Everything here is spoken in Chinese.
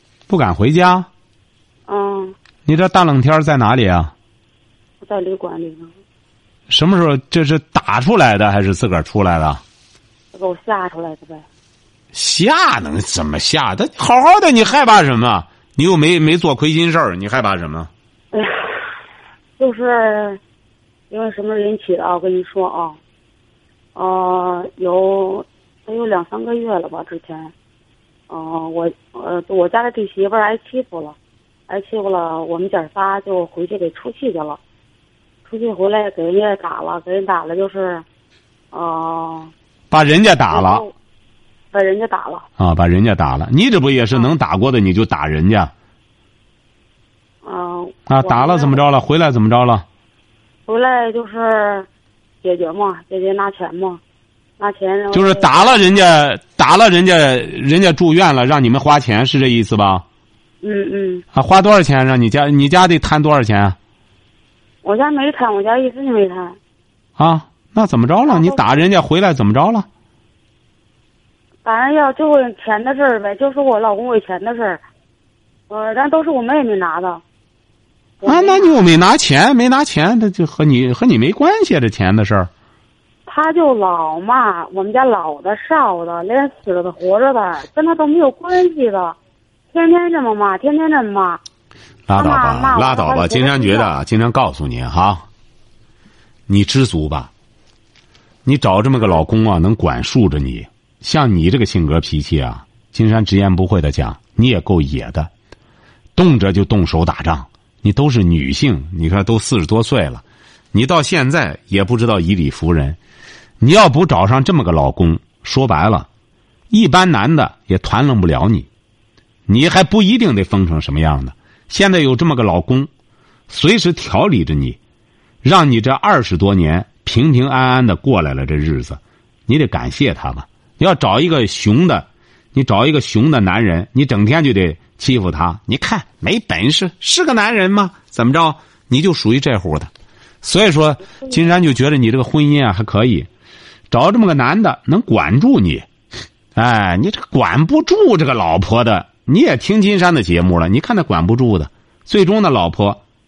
不敢回家？嗯，你这大冷天儿在哪里啊？我在旅馆里呢，什么时候？这是打出来的还是自个儿出来的？他给我吓出来的呗。吓能怎么吓？他好好的，你害怕什么？你又没没做亏心事儿，你害怕什么？哎呀， 就是因为什么引起的啊？我跟你说啊，呃，有得有两三个月了吧，之前，呃，我呃我家的弟媳妇儿挨欺负了，挨欺负了，我们姐儿仨就回去给出气去了，出去回来给人家打了，给人打了就是，呃，把人家打了，把人家打了，啊，把人家打了，你这不也是能打过的你就打人家嗯、呃，啊？打了怎么着了？回来怎么着了？回来就是解决嘛，解决拿钱嘛，拿钱然后就是再打了人家，打了人家，人家住院了，让你们花钱是这意思吧？嗯嗯，啊，花多少钱让你家你家得摊多少钱我家没摊，我家一分就没摊，啊？那怎么着了？你打人家回来怎么着了？反正要就问钱的事儿呗，就说我老公为钱的事儿，呃，但都是我们也没拿的。我啊，没那你又没拿钱，没拿钱，这就和你和你没关系，啊这钱的事儿。他就老骂我们家老的少的，连死了的活着的，跟他都没有关系的，天天这么骂，天天这么骂。拉倒妈妈吧，我拉倒我吧！我金山觉得啊，金山告诉你哈，你知足吧。你找这么个老公啊，能管束着你。像你这个性格脾气啊，金山直言不讳的讲，你也够野的，动辄就动手打仗。你都是女性，你看都四十多岁了，你到现在也不知道以理服人。你要不找上这么个老公，说白了，一般男的也团拢不了你，你还不一定得疯成什么样呢。现在有这么个老公，随时调理着你，让你这二十多年平平安安的过来了这日子，你得感谢他吧。你要找一个熊的，你找一个熊的男人，你整天就得欺负他。你看没本事，是个男人吗？怎么着？你就属于这户的。所以说，金山就觉得你这个婚姻啊还可以，找这么个男的能管住你。哎，你这管不住这个老婆的，你也听金山的节目了，你看他管不住的，最终呢，老婆